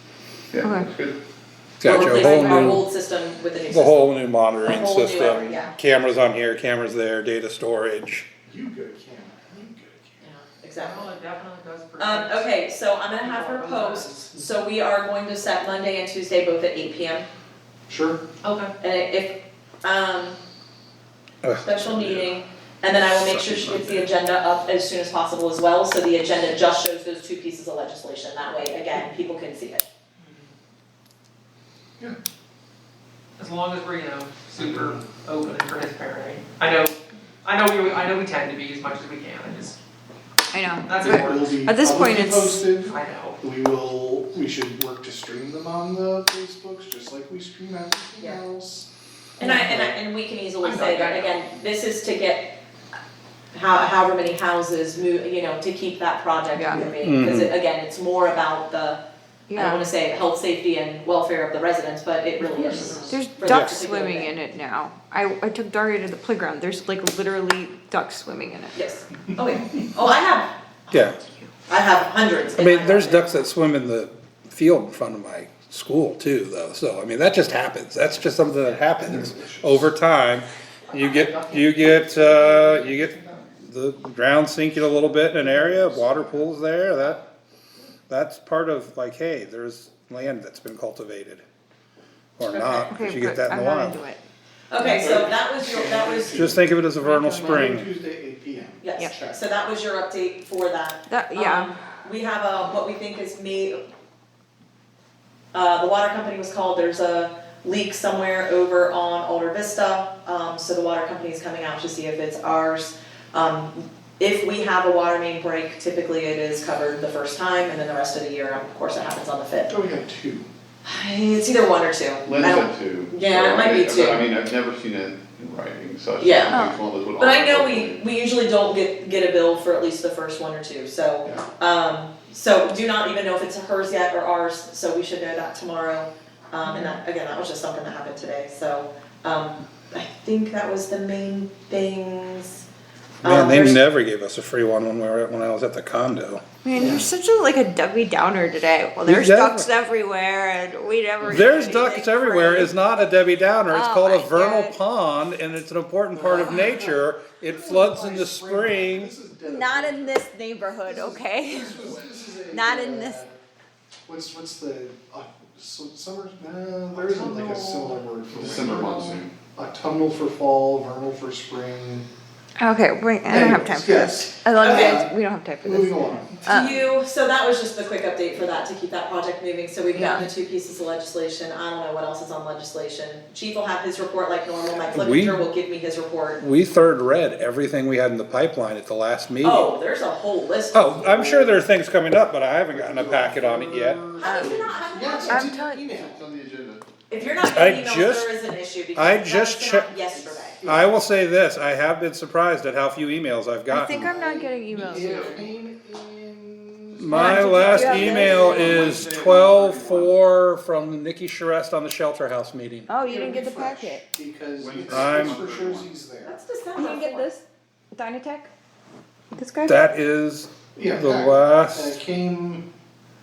Yeah, Okay. that's good. We're Gotcha, a whole replacing our new, old system with a new the system. whole new monitoring A whole new area, system. yeah. Cameras on here, cameras there, data storage. You go, Cameron, you go, Yeah, Exactly. Well, it definitely does protect. Um, okay, so I'm gonna have her post, so we are going to set Monday and Tuesday both at eight P M. Cameron. Sure. Okay. And if, um, Ugh. special meeting, and then I will make sure she gets the agenda up as soon as possible as well, so the agenda just shows those two pieces of legislation, that way, again, people can see it. As long as we're, you know, super open and transparent. I know, I know we, I know we tend to be as much as we can, I just, I know. that's It important. will be At this point, publicly it's- posted. I know. We will, we should work to stream them on the Facebooks, just like we stream everything Yeah. else. And I, and I, and we can easily I'm say not that, gonna- again, this is to get how, however many houses move, you know, to keep that project Yeah. moving, cause it, again, it's more about the, I don't Yeah. wanna say health, safety and welfare of the residents, but it really is. There's for that ducks particular swimming day. in it now. I, I took Daria to the playground. There's like literally ducks swimming in it. Yes, oh yeah, oh, I have, Yeah, I have hundreds I in mean, my there's yard. ducks that swim in the field in front of my school too, though, so, I mean, that just happens, that's just something that happens over time. You get, you get, uh, you get the ground sinking a little bit in an area, water pools there, that, that's part of, like, hey, there's land that's been cultivated. Or not, Okay, but you good. get that in I'm the not into wild. it. Okay, so that was your, that was, Just think of it as a vernal spring, Tuesday, eight P M. yes, so that was your update for that. That, yeah. Um, We have a, what we think is May, uh, the water company was called, there's a leak somewhere over on Alder Vista. Um, so the water company is coming out to see if it's ours. Um, if we have a water main break, typically it is covered the first time and then the rest of the year, of course, it happens on the fifth. So we have two. It's either one or two. I Lynn don't- said two. Yeah, it so I might be did- but two. I mean, I've never seen it in writing, so I just Yeah. don't know which one was what. But I know we, we usually don't get, get a bill for at least the first one or two, so, um, so do not even know if it's hers yet or ours, so we should know that tomorrow. Um, and that, again, that was just something that happened today, so, um, I think that was the main things. man, Um, they there's- never gave us a free one when we were, when I was at the condo. Man, you're such a like a Debbie Downer today. Well, there's Yeah. ducks everywhere, and we never. There's get ducks anything everywhere free. is not a Debbie Downer. It's Oh called a my vernal God. pond and it's an important part of nature. It floods in the spring. This is dead. Not in this neighborhood, okay? This was- this is a, Not in uh, this- What's, what's the, uh, su- summer, no, there isn't like a similar word for. December monsoon. Autumnal for fall, vernal for spring. Okay, wait. I don't have time for this. I love Anyways, you. We don't have time for Moving this. on. Um, To you, so that was just the quick update for that, to keep that project moving, so we've gotten the two pieces of legislation, I don't know what else is on legislation. Chief will have his report like normal, Mike We- Flickinger will give me his report. We third read everything we had in the pipeline at the last meeting. Oh, there's a whole list. Oh, I'm sure there are things coming up, but I haven't gotten a packet on it yet. How did you not have that? Yes, I'm it's in telling- email. It's on the agenda. If you're not I getting emails, just- there is an issue because I that just was sent out checked- yesterday. I will say this, I have been surprised at how few emails I've I think gotten. I'm not getting emails. It came in. My Did you last have that? email is twelve four from Nikki Charest on the shelter house meeting. Oh, you didn't get the packet. Because When- it's I'm- it's for sure he's there. That's December. You didn't get this Dynatech. This guy. That is Yeah, the that- last That came.